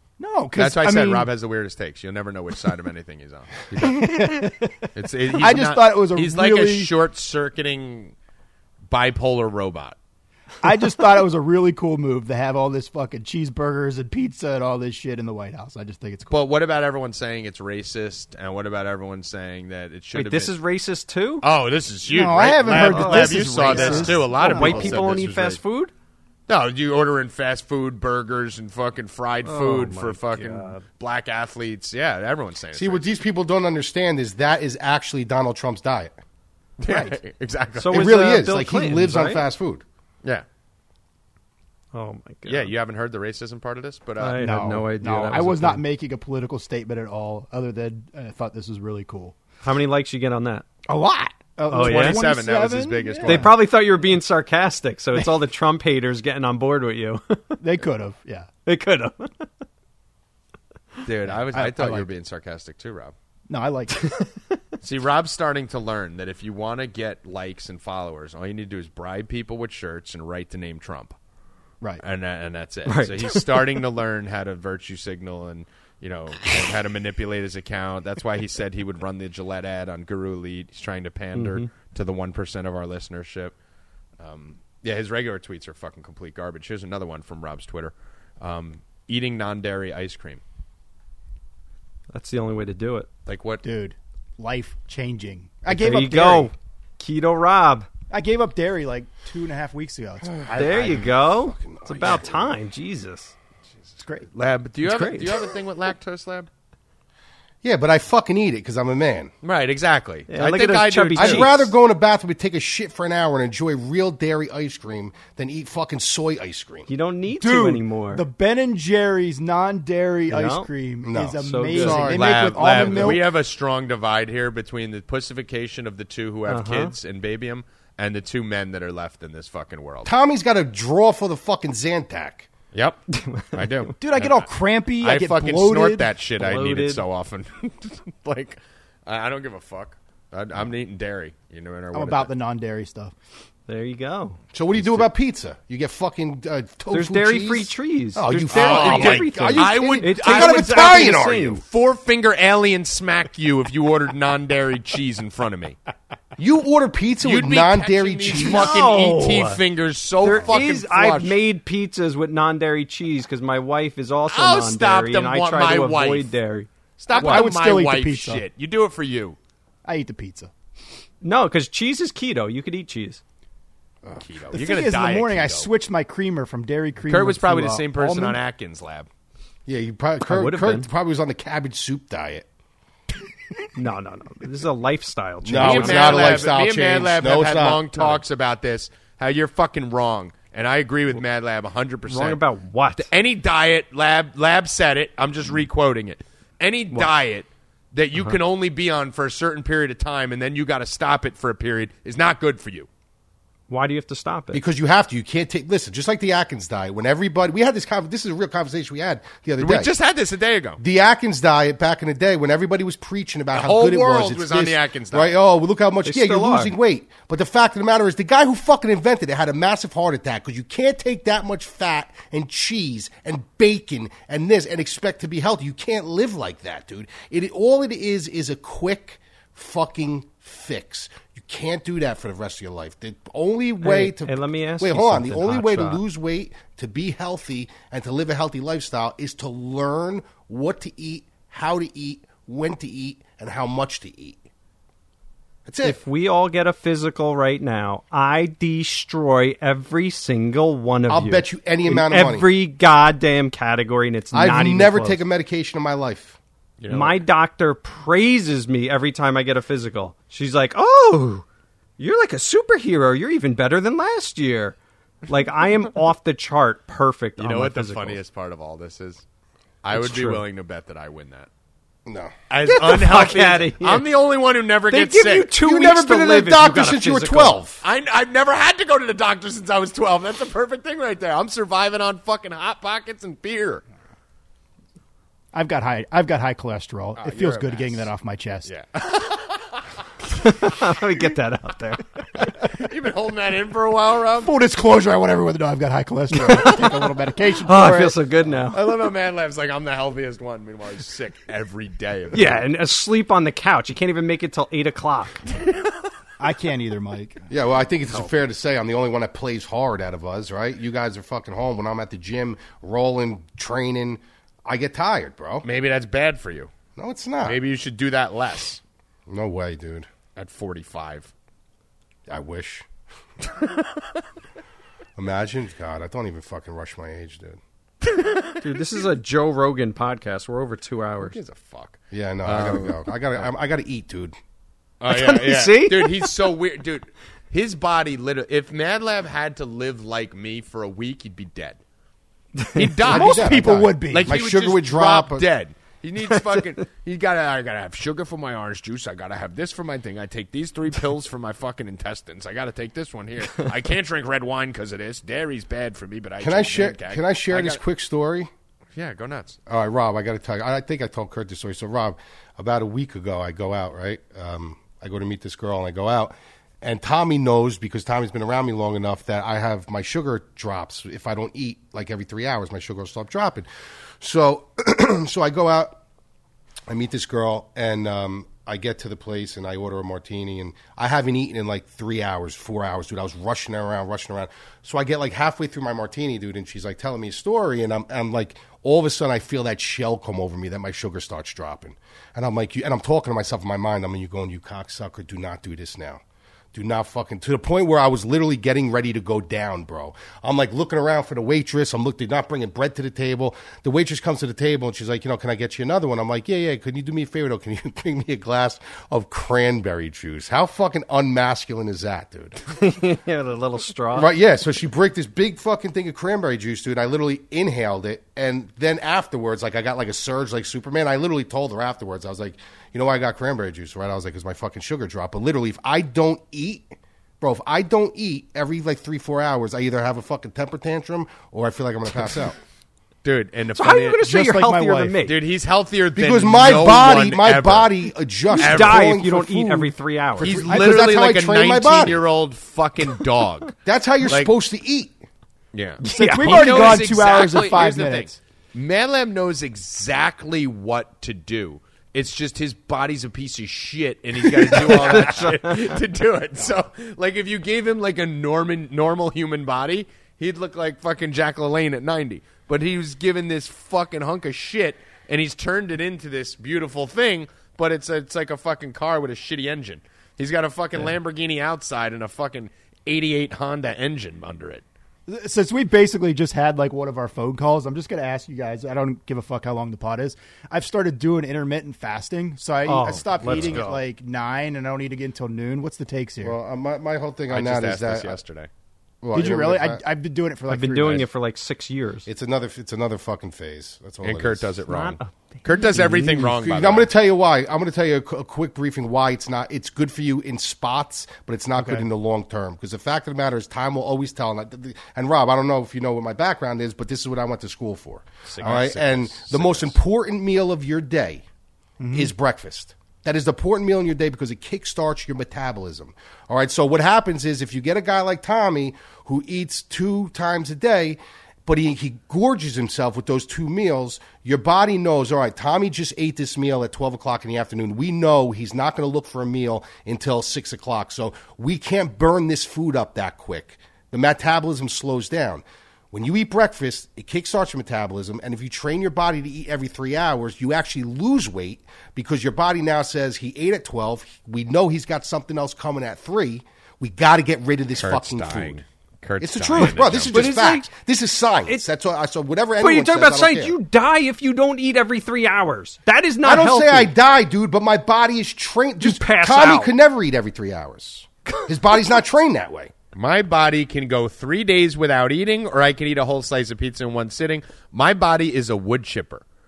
No, because That's why I, I said mean, Rob has the weirdest takes. You'll never know which side of anything he's on. It's, it- he's I just not- thought it was a He's like a really- short-circuiting bipolar robot. I just thought it was a really cool move to have all this fucking cheeseburgers and pizza and all this shit in the White House. I just think it's cool. But what about everyone saying it's racist? And what about everyone saying that it should Wait, have this been? is racist too? Oh, this is huge. No, I haven't Lab, heard that Lab, this you is saw this too. A lot of White people people said don't eat fast racist. food. No, you order in fast food burgers and fucking fried food my for fucking God. black athletes. Yeah, everyone's saying. See, what these people don't understand is that is actually Donald Trump's diet. Right. Exactly. So It really uh, is. Bill like he Clinton's, lives on fast food. yeah, Oh my god. yeah. You haven't heard the racism part of this, but uh, I had no idea. No, that I a was not thing. making a political statement at all, other than I thought this was really cool. How many likes you get on that? A lot. Uh, Oh, yeah? 27, that was his 27? biggest Yeah. They probably thought you were being sarcastic, so it's all the Trump haters getting on board with you. They could have. Yeah. they could have. dude, I was. I- I, thought I you were like- being sarcastic too, Rob. No, I like. See, Rob's starting to learn that if you want to get likes and followers, all you need to do is bribe people with shirts and write the name Trump. Right. and that, and that's it. Right. So he's starting to learn how to virtue signal and you know how to manipulate his account. That's why he said he would run the Gillette ad on Guru Elite. He's trying to pander Mm-hmm. to the one percent of our listenership. Um, yeah, his regular tweets are fucking complete garbage. Here's another one from Rob's Twitter: um, eating non-dairy ice cream. That's the only way to do it. Like what? Dude, life changing. I gave There up you dairy. go, Keto Rob. I gave up dairy like two and a half weeks ago. It's, There you go. It's about time. Jesus. it's great. Lab, do you It's have a, great. do you have a thing with lactose, Lab? Yeah, but I fucking eat it because I'm a man. Right, exactly. Yeah, I think I do. I'd cheeks. rather go in a bathroom and take a shit for an hour and enjoy real dairy ice cream than eat fucking soy ice cream. You don't need Dude, to anymore. The Ben and Jerry's non-dairy know? ice cream No. is So amazing. good. They Lab, make with lab, almond milk. We have a strong divide here between the pussification of the two who have Uh-huh. kids and baby 'em and the two men that are left in this fucking world. Tommy's got a draw for the fucking Zantac. Yep, I do. Dude, I get all crampy. I, I get fucking bloated. snort that shit. I need it so often. like, I I don't give a fuck. I, I'm eating dairy. You know, no matter I'm about the non-dairy stuff. There you go. So what do you do about pizza? You get fucking uh, tofu There's dairy-free cheese? trees. Oh, There's you dairy-free fucking- Oh my everything. Are you I kidding? would. It- What kind of would Italian the are same. you? Four finger alien smack you if you ordered non-dairy cheese in front of me. You order pizza You'd with be non-dairy catching these cheese? fucking No. ET fingers so There fucking is- flush. I've made pizzas with non-dairy cheese because my wife is also Oh, non-dairy, stop and I wa- try my to avoid dairy. Stop I with would my still eat the wife pizza. shit. You do it for you. I eat the pizza. No, because cheese is keto. You could eat cheese. Keto. The You're thing gonna is, in die the at morning, I keto. switched my creamer from dairy creamer. Kurt was probably to, the uh, same person on. Atkins Lab. Yeah, you probably Kurt, would've Kurt been. probably was on the cabbage soup diet. No, no, no. This is a lifestyle change. No, me it's and not a Mad Lab- lifestyle Me and Mad change. Lab No, have it's had not. long talks about this. How you're fucking wrong, and I agree with Mad Lab 100. percent Wrong about what? any diet. Lab Lab said it. I'm just requoting it. Any diet that Uh-huh. you can only be on for a certain period of time, and then you got to stop it for a period, is not good for you. Why do you have to stop it? Because you have to. You can't take. Listen, just like the Atkins diet. When everybody, we had this. Con- this is a real conversation we had the other day. We just had this a day ago. the Atkins diet back in the day when everybody was preaching about The how whole good it world was. It's was on this, the Atkins diet. Right? Oh, well, look how much. They yeah, you're still are. losing weight. But the fact of the matter is, the guy who fucking invented it had a massive heart attack because you can't take that much fat and cheese and bacon and this and expect to be healthy. You can't live like that, dude. It all it is is a quick fucking fix. Can't do that for the rest of your life. The only way Hey, to hey, let me ask wait, you hold on. The only way to lose weight, to be healthy, and to live a healthy lifestyle is to learn what to eat, how to eat, when to eat, and how much to eat. That's it. if we all get a physical right now, I destroy every single one of I'll you. bet you any amount of money. every goddamn category, and it's I've not even never taken medication in my life. You know, My doctor praises me every time I get a physical. She's like, "Oh, you're like a superhero. You're even better than last year." Like I am off the chart, perfect. you on know my what the funniest part of all this is? I It's would be true. willing to bet that I win that. No. As Get the fuck unhealthy, outta here. I'm the only one who never They gets give sick. you 2 You've weeks never been to live the if you doctor since you were 12. I, I've never had to go to the doctor since I was 12. That's the perfect thing right there. I'm surviving on fucking hot pockets and beer. I've got high. I've got high cholesterol. Oh, it feels good mess. getting that off my chest. Yeah. Let me get that out there. You've been holding that in for a while, Rob. Full disclosure, I want everyone to know I've got high cholesterol. I take a little medication for Oh, I it. feel so good now. I love how Mad Lab's like, I'm the healthiest one. Meanwhile, he's sick every day. Of Yeah, and asleep on the couch. You can't even make it till eight o'clock. I can't either, Mike. Yeah, well, I think it's fair to say I'm the only one that plays hard out of us, right? You guys are fucking home when I'm at the gym, rolling, training. I get tired, bro. Maybe that's bad for you. No, it's not. Maybe you should do that less No way, dude. at 45. I wish. Imagine, God, I don't even fucking rush my age, dude. Dude, this is a Joe Rogan podcast. We're over two Who hours. gives a fuck? Yeah, no, I gotta go. I gotta, I, I gotta eat, dude. Oh, yeah, yeah. See? Dude, he's so weird. Dude, his body literally, if Mad Lab had to live like me for a week, he'd be dead. He'd die. Most people would be. Like My he sugar just would drop. dead. He needs fucking. He gotta. I gotta have sugar for my orange juice. I gotta have this for my thing. I take these three pills for my fucking intestines. I gotta take this one here. I can't drink red wine because of this. Dairy's bad for me, but I Can I drink share? Can I share this gotta- quick story? Yeah, go nuts. All right, Rob, I got to tell you. I think I told Kurt this story. So, Rob, about a week ago, I go out, right? Um, I go to meet this girl, and I go out. And Tommy knows because Tommy's been around me long enough that I have my sugar drops. If I don't eat like every three hours, my sugar will stop dropping. So, so I go out. I meet this girl, and um, I get to the place, and I order a martini, and I haven't eaten in like three hours, four hours, dude. I was rushing around, rushing around. So I get like halfway through my martini, dude, and she's like telling me a story, and I'm, I'm like, all of a sudden, I feel that shell come over me that my sugar starts dropping, and I'm like, you, and I'm talking to myself in my mind. I'm like, you going, you cocksucker, do not do this now. Do not fucking to the point where I was literally getting ready to go down, bro. I'm like looking around for the waitress. I'm looking, not bringing bread to the table. The waitress comes to the table and she's like, you know, can I get you another one? I'm like, yeah, yeah. Can you do me a favor though? Can you bring me a glass of cranberry juice? How fucking unmasculine is that, dude? yeah, the little straw. Right, yeah. So she bricked this big fucking thing of cranberry juice, dude. I literally inhaled it, and then afterwards, like I got like a surge, like Superman. I literally told her afterwards, I was like, you know why I got cranberry juice, right? I was like, because my fucking sugar dropped. But literally, if I don't eat, bro, if I don't eat every like three, four hours, I either have a fucking temper tantrum or I feel like I'm gonna pass out. Dude, and the So how are you going to say Just you're like my healthier wife. than me? Dude, he's healthier than Because my no body, one my ever. body adjusts. you die if you don't eat every three hours. He's I- 'cause literally that's how I like a train my body. 19 year old fucking dog. That's how you're Like- supposed to eat. Yeah. Since we've He already gone two hours and five here's thing. minutes. Mad Lab knows exactly what to do. It's just his body's a piece of shit, and he's got to do all that shit to do it. So, like, if you gave him like a Norman, normal human body, he'd look like fucking Jack LaLanne at ninety. But he was given this fucking hunk of shit, and he's turned it into this beautiful thing. But it's a, it's like a fucking car with a shitty engine. He's got a fucking Lamborghini outside and a fucking '88 Honda engine under it. Since we basically just had like one of our phone calls, I'm just going to ask you guys. I don't give a fuck how long the pot is. I've started doing intermittent fasting, so I, Oh, I stopped eating go. at like nine, and I don't eat again until noon. What's the takes here? Well, uh, my my whole thing I on just that is asked that this yesterday. Well, Did you really? I, I've been doing it for like I've been three doing months. it for like six years. It's another. It's another fucking phase. That's all. And it Kurt is. does it wrong. Kurt does everything wrong. By I'm going to tell you why. I'm going to tell you a, a quick briefing why it's not. It's good for you in spots, but it's not good in the long term. Because the fact of the matter is, time will always tell. And, I- and Rob, I don't know if you know what my background is, but this is what I went to school for. all right, sickness, and the most important meal of your day mm-hmm. is breakfast. That is the important meal in your day because it kickstarts your metabolism. All right. So what happens is if you get a guy like Tommy who eats two times a day, but he, he gorges himself with those two meals, your body knows, all right, Tommy just ate this meal at 12 o'clock in the afternoon. We know he's not going to look for a meal until 6 o'clock. So we can't burn this food up that quick. The metabolism slows down. When you eat breakfast, it kickstarts your metabolism, and if you train your body to eat every three hours, you actually lose weight because your body now says he ate at twelve. We know he's got something else coming at three. We got to get rid of this Kurt's fucking dying. food. Kurt's it's the dying truth, to bro. This is just it's like- facts. this is science. it's- That's what. I So whatever But anyone you're talking says, about science. care. You die if you don't eat every three hours. That is not I don't healthy. say I die, dude, but my body is trained. Just pass Tommy out. could never eat every three hours. His body's not trained that way. My body can go three days without eating, or I can eat a whole slice of pizza in one sitting. My body is a wood chipper.